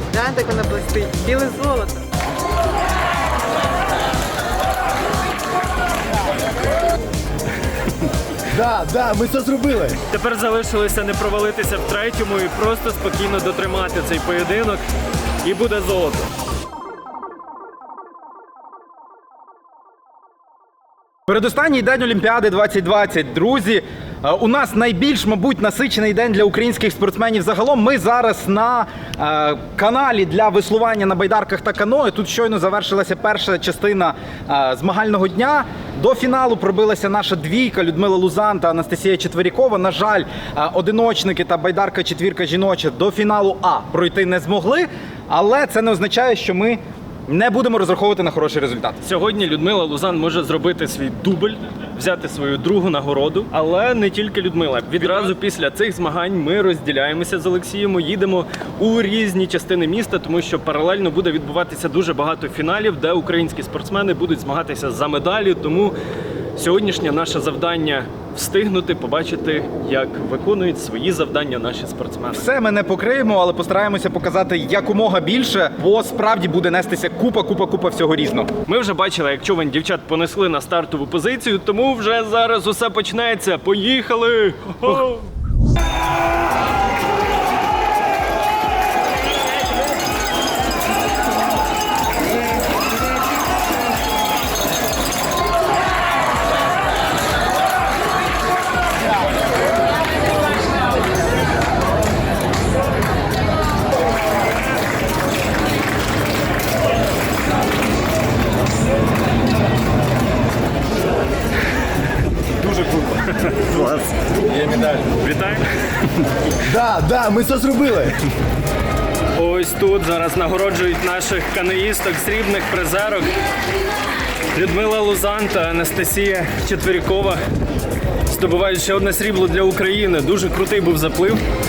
Гляньте, як вона блистить. Біле золото. Да, да, ми це зробили. Тепер залишилося не провалитися в третьому і просто спокійно дотримати цей поєдинок. І буде золото. Передостанній день Олімпіади 2020. Друзі, у нас найбільш, мабуть, насичений день для українських спортсменів. Загалом ми зараз на е, каналі для веслування на байдарках та каное. Тут щойно завершилася перша частина е, змагального дня. До фіналу пробилася наша двійка Людмила Лузан та Анастасія Четверікова. На жаль, е, одиночники та байдарка четвірка жіноча до фіналу А пройти не змогли, але це не означає, що ми не будемо розраховувати на хороший результат. Сьогодні Людмила Лузан може зробити свій дубль, взяти свою другу нагороду. Але не тільки Людмила. Відразу після цих змагань ми розділяємося з Олексієм, їдемо у різні частини міста, тому що паралельно буде відбуватися дуже багато фіналів, де українські спортсмени будуть змагатися за медалі. Тому сьогоднішнє наше завдання встигнути побачити, як виконують свої завдання наші спортсмени. Все ми не покриємо, але постараємося показати якомога більше, бо справді буде нестися купа, купа, купа всього різного. Ми вже бачили, як човен дівчат понесли на стартову позицію, тому вже зараз усе починається. Поїхали! Вітаю! Да, ми це зробили. Ось тут зараз нагороджують наших каноїсток, срібних призерок. Людмила Лузан та Анастасія Четверікова здобувають ще одне срібло для України. Дуже крутий був заплив.